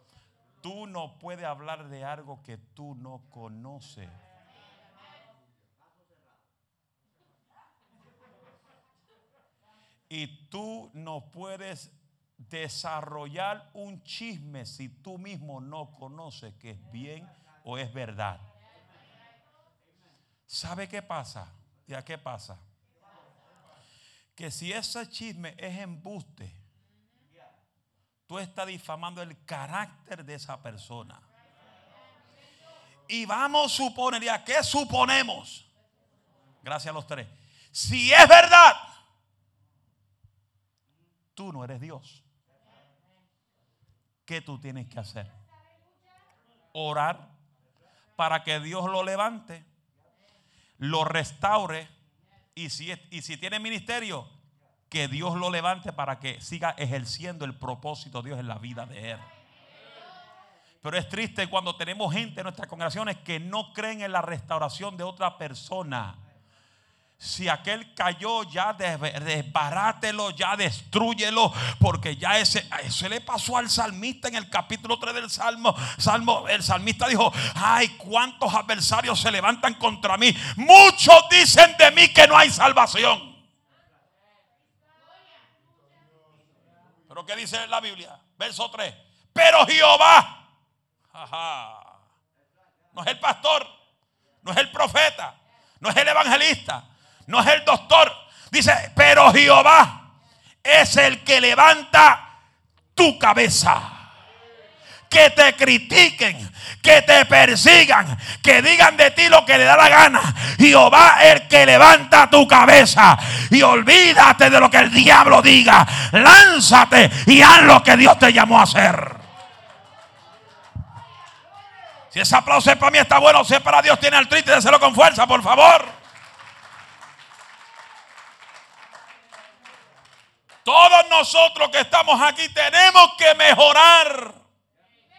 Tú no puedes hablar de algo que tú no conoces. Y tú no puedes desarrollar un chisme si tú mismo no conoces que es bien o es verdad. ¿Sabe qué pasa? ¿Ya qué pasa? Que si ese chisme es embuste, tú estás difamando el carácter de esa persona. Y vamos a suponer, ¿ya qué suponemos? Gracias a los tres. Si es verdad, tú no eres Dios. ¿Qué tú tienes que hacer? Orar para que Dios lo levante, lo restaure y si, y si tiene ministerio, que Dios lo levante para que siga ejerciendo el propósito de Dios en la vida de él. Pero es triste cuando tenemos gente en nuestras congregaciones que no creen en la restauración de otra persona. Si aquel cayó, ya desbarátelo, ya destruyelo, porque ya ese, eso le pasó al salmista en el capítulo 3 del Salmo. Salmo. El salmista dijo: Ay, cuántos adversarios se levantan contra mí. Muchos dicen de mí que no hay salvación. Pero ¿qué dice la Biblia? Verso 3. Pero Jehová, no es el pastor, no es el profeta, no es el evangelista no es el doctor. Dice, pero Jehová es el que levanta tu cabeza. Que te critiquen, que te persigan, que digan de ti lo que le da la gana. Jehová el que levanta tu cabeza. Y olvídate de lo que el diablo diga. Lánzate y haz lo que Dios te llamó a hacer. Si ese aplauso es para mí, está bueno. Si es para Dios, tiene triste, hacerlo con fuerza, por favor. Todos nosotros que estamos aquí tenemos que mejorar